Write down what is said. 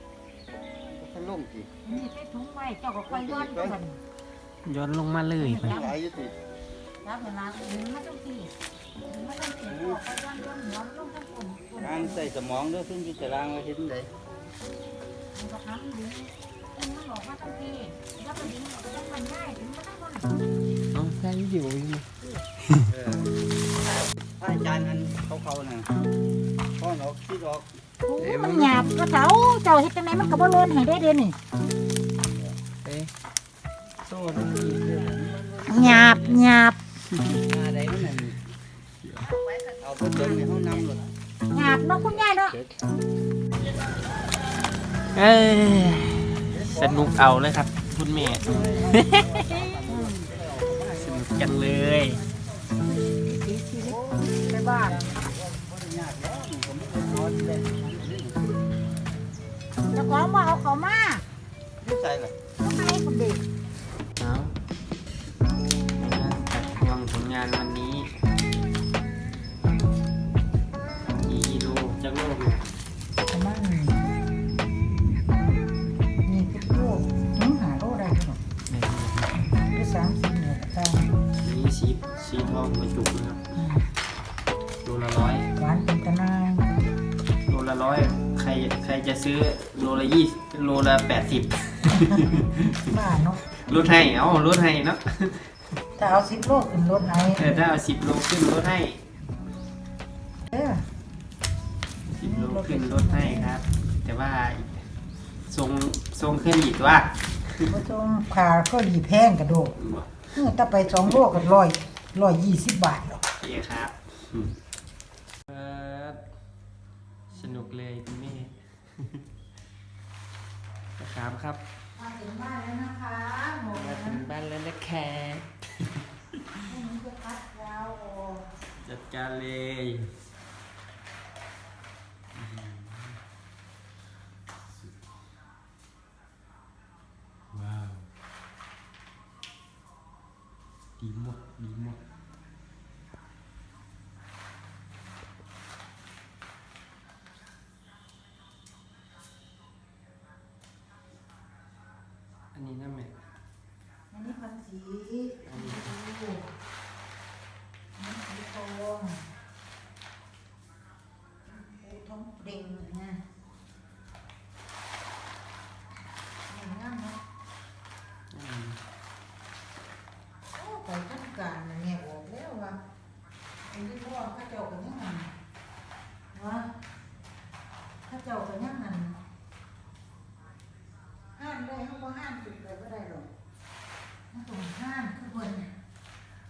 ลงสินี่ใส่ถุงไว้เจ้าก็ค่อยย้อนก่อนย้อนลงมาเลยไปหลายอยู่สิรับเวลาหรือมาต้องที่มาต้องที่ก็ค่อยย้อนย้อนย้อนลงทั้งคนคนทางใส่สมองเด้อซึ่งอยู่ตารางไว้เห็นได้มันก็ทำดีมันบอกว่าต้องที่แล้วก็ดิ้งต้องมันง่ายถึงมันต้องคนเอาใช่อยู่อยู่เออถ้าอาจารย์อันเขาๆน่ะพ่อออกคิดออก มันหยาบก็เถาเจ้าเฮ็ดจังไดมันก็บ่ล้นให้ได้เด้นี่เอ้ยโซ่ตรงนี้เด้อหยาบหยาบมาได้มันนั่นเอาไปเบิ่งในห้องน้ำหลดหยาบเนาะคุณยายเนาะเอ้ยสนุกเอาเลยครับ คุณแม่ สนุกจังเลยไปบ้านเจ้า ของบ่เอาเขามานี่ใส่ล่ะต้องให้คนเด็กเอาจัดทวงผลงานวันนี้กี่กิโลจากโลกเนี่ยประมาณนี้นี่คือโลถึงหาโลได้เนาะหรือ30เนี่ยก็ได้นี่สีสีทองกระจุกนะครับโลละร้อยหวานเป็นตะนายโลละร้อย รใครจะซื้อโลละยี่โลละแปดสิบบ้าเนาะลดให้เอาลดให้เนาะถ้าเอา10โลขึ้นรถให้แต่ถ้าเอาสิบโลขึ้นลดให้เด้อสิบโลขึ้นลดให้ครับ แต่ว่าทรงทรงขึ้นอีกว่าบ่ต้องขาก็หยีแพงกระโดดเออถ้าไป2โลก็ร้อย120บาทหรอกโอเคครับครับส นุกเลยคุณแม่นะครับครับมาถึงบ้านแล้วนะคะหมดมาแล้วถึงบ้านแล้วนะคะให้มันจะคัดยาวออกจัดการเลยว้าว ดีหมดดีหมดอันนี้นะแม่ อันนี้พัน สีอันนี้สีอันนี้สีทองปูทองเปล่งนะนี่งามเนาะอืมโอ้ไปทำการนะเนี่ยบอกแล้วว่าอันนี้พ่อเข้าเจ้ากันยังไงวะเข้าเจ้ากันยังไงห้านได้เขาก็ห้านจุดก